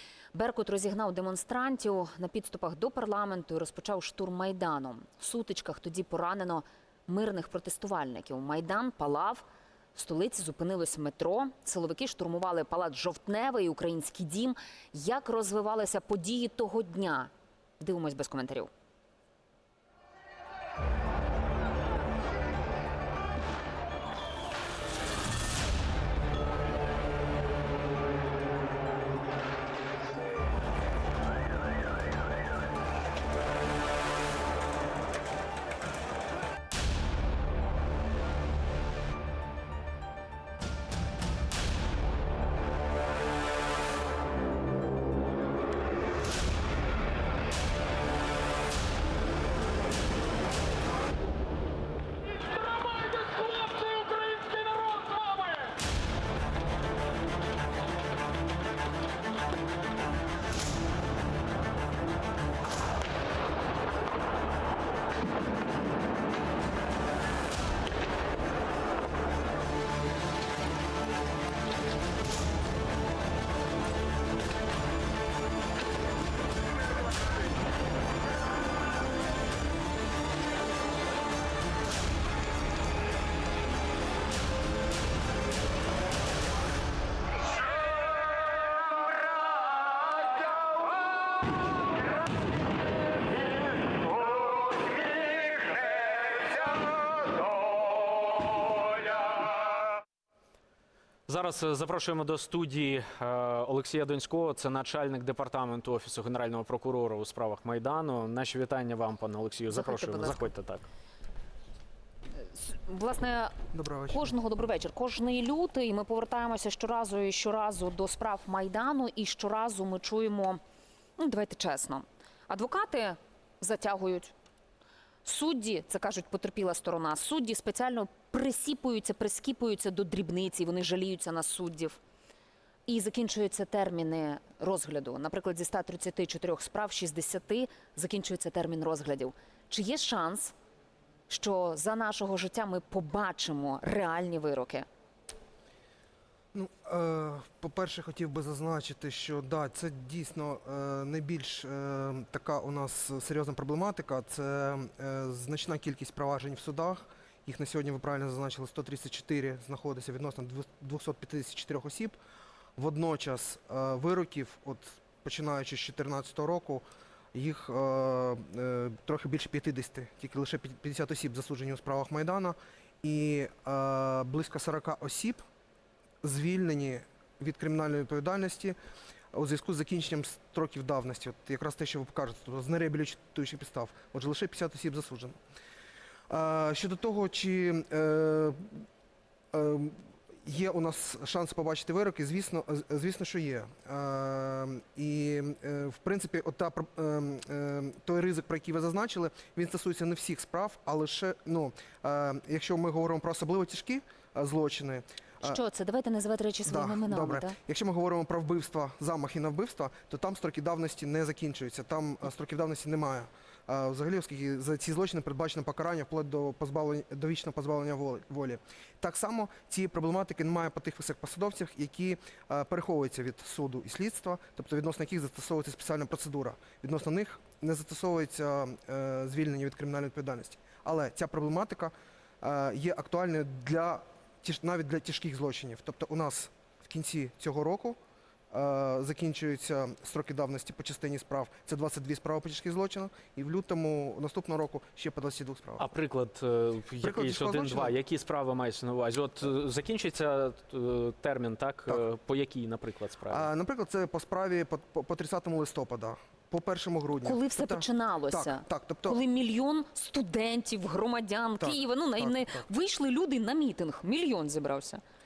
Беркут розігнав демонстрантів на підступах до парламенту і розпочав штурм майдану. В сутичках тоді поранено мирних протестувальників. Майдан палав. В столиці зупинилось метро. Силовики штурмували палац Жовтневий, український дім. Як розвивалися події того дня? Дивимось без коментарів. Зараз е, запрошуємо до студії е, Олексія Донського, це начальник департаменту офісу генерального прокурора у справах майдану. Наші вітання вам, пане Олексію. Запрошуємо. Заходьте так. Власне, Доброго кожного добрий вечір. Кожний лютий ми повертаємося щоразу і щоразу до справ майдану, і щоразу ми чуємо. Ну, давайте чесно, адвокати затягують. Судді, це кажуть потерпіла сторона. Судді спеціально присіпуються, прискіпуються до дрібниці, вони жаліються на суддів. І закінчуються терміни розгляду. Наприклад, зі 134 справ 60 закінчується термін розглядів. Чи є шанс, що за нашого життя ми побачимо реальні вироки? Ну, е, по-перше, хотів би зазначити, що да, це дійсно е, найбільш е, така у нас серйозна проблематика. Це значна кількість проваджень в судах. Їх на сьогодні ви правильно зазначили 134 знаходиться відносно 254 осіб. Водночас вироків, от починаючи з 2014 року, їх трохи більше 50, тільки лише 50 осіб засуджені у справах Майдана, і близько 40 осіб звільнені від кримінальної відповідальності у зв'язку з закінченням строків давності. От якраз те, що ви покажете, тобто з нереабілітуючих підстав. Отже, лише 50 осіб засуджено. Е, щодо того, чи е, е, є у нас шанс побачити вироки, звісно, звісно, що є. Е, і, е, в принципі, от та, е, е, той ризик, про який ви зазначили, він стосується не всіх справ, а лише, ну, е, якщо ми говоримо про особливо тяжкі е, злочини, е, Що це? Давайте називати речі своїми Да, іменами. добре. так? Якщо ми говоримо про вбивства, замахи на вбивства, то там строки давності не закінчуються. Там е, строків давності немає. Взагалі, оскільки за ці злочини передбачено покарання вплоть до позбавлення до вічного позбавлення волі-. Так само цієї проблематики немає по тих високопосадовцях, які е, переховуються від суду і слідства, тобто відносно яких застосовується спеціальна процедура. Відносно них не застосовується е, звільнення від кримінальної відповідальності. Але ця проблематика є актуальною для навіть для тяжких злочинів. Тобто, у нас в кінці цього року е, закінчуються строки давності по частині справ. Це 22 справи по тяжких злочинах, і в лютому наступного року ще по 22 справах. А приклад, е, якийсь один-два, які справи маєте на увазі? От е, закінчиться е, термін, так? Так. По якій, наприклад, справі? А, наприклад, це по справі по 30 листопада, по 1 грудня. Коли все Тобто- починалося? Так, так, тобто Коли мільйон студентів, громадян Так, Києва, ну так, не так. вийшли люди на мітинг. Мільйон зібрався.